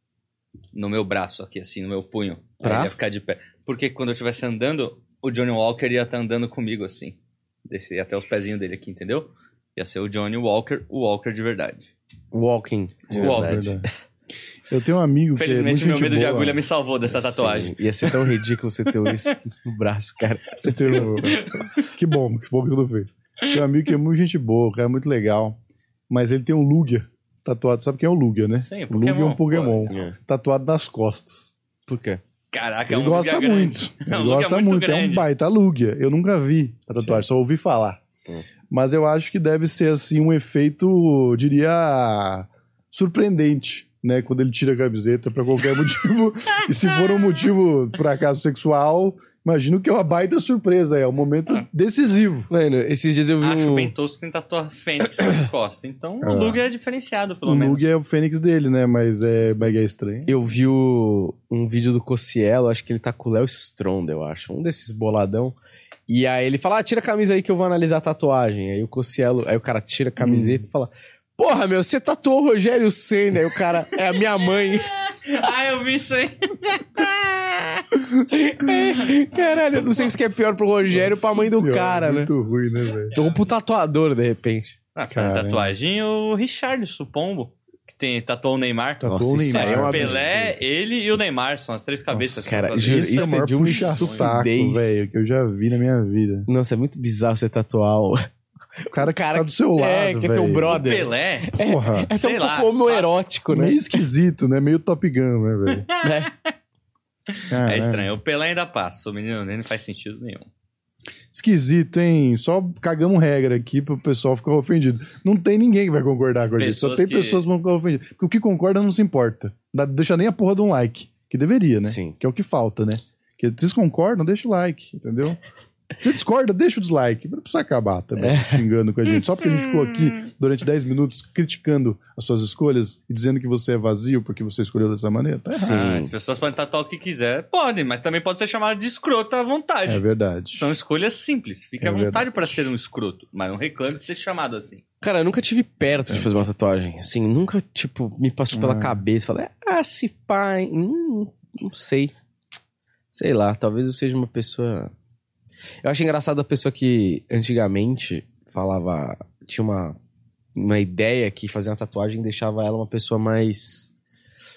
no meu braço aqui, assim, no meu punho. Pra Pra? ele ia ficar de pé. Porque quando eu estivesse andando, o Johnny Walker ia estar andando comigo, assim. Descer até os pezinhos dele aqui, entendeu? Ia ser o Johnny Walker, o Walker de verdade. Walking. de Walking. verdade. É Verdade. Eu tenho um amigo que é Felizmente, muito meu gente medo de boa. agulha me salvou dessa tatuagem. Sim, ia ser tão ridículo você ter isso no braço, cara. Eu tenho- Que bom, que bom que eu não fiz. Tem um amigo que é muito gente boa, o cara é muito legal. Mas ele tem um Lugia tatuado. Sabe quem é o Lugia, né? Sim, O Lugia é um Pokémon Pô, tatuado nas costas. Por quê? Caraca, é Ele um gosta lugar grande. muito. Ele É um lugar gosta muito muito. É grande. um baita Lugia. Eu nunca vi a tatuagem, só ouvi falar. É. Hum. Mas eu acho que deve ser assim um efeito, eu diria, surpreendente, né? Quando ele tira a camiseta pra qualquer motivo. e se for um motivo por acaso sexual, imagino que é uma baita surpresa, é um momento decisivo. Mano, esses dias eu vi Acho um... bem tosco tentar tatuar Fênix nas costas. Então é Ah. o Lugia é diferenciado, pelo o menos. Lugia é o fênix dele, né? Mas é mega estranho. Eu vi o- um vídeo do Cossielo, acho que ele tá com o Léo Stronda, eu acho. Um desses boladão. E aí ele fala, ah, tira a camisa aí que eu vou analisar a tatuagem. Aí o Cossielo, aí o cara tira a camiseta e fala, porra, meu, você tatuou o Rogério Senna. Aí o cara, é a minha mãe. Ah, eu vi isso aí. Caralho, eu não sei se que é pior pro Rogério ou pra mãe do Nossa senhora, cara, né? Muito ruim, né, velho? Ou pro tatuador, de repente. Ah, cara, Caramba. tatuagem o Richard Supombo, que tem, tatuou o Neymar. Tatuou Nossa, o isso aí Neymar. é um o Pelé, ele e o Neymar são as três cabeças. Nossa, que cara, são só- juro, Esse isso é é o maior de uma puxa-saco, estupidez. velho, que eu já vi na minha vida. Nossa, é muito bizarro você tatuar o... O cara que Cara tá do seu lado, é, que é teu velho. O brother. Pelé, Porra. É tão Sei um lá, pouco homoerótico, né? Meio esquisito, né? Meio Top Gun, né, velho? É. Caramba. é estranho. O Pelé ainda passa. O menino nem não faz sentido nenhum. Esquisito, hein? Só cagamos regra aqui pro pessoal ficar ofendido. Não tem ninguém que vai concordar com a gente. Só Pessoas tem que- pessoas que vão ficar ofendidas. Porque o que concorda não se importa. Não deixa nem a porra de um like. Que deveria, né? Sim. Que é o que falta, né? Que vocês concordam, deixa o like, entendeu? Você discorda, deixa o dislike. Não precisa acabar também xingando com a gente. Só porque a gente ficou aqui durante 10 minutos criticando as suas escolhas e dizendo que você é vazio porque você escolheu dessa maneira. Tá errado. Sim. Ah, as pessoas podem tatuar o que quiser. Podem, mas também pode ser chamado de escroto à vontade. É verdade. São escolhas simples. Fique É à vontade verdade. pra ser um escroto, mas não reclame de ser chamado assim. Cara, eu nunca tive perto de fazer uma tatuagem. Assim, nunca, tipo, me passou pela É. Ah. cabeça. Falei, ah, se pai. Hum, não sei. Sei lá, talvez eu seja uma pessoa. Eu acho engraçado a pessoa que antigamente falava. Tinha uma, uma ideia que fazer uma tatuagem deixava ela uma pessoa mais.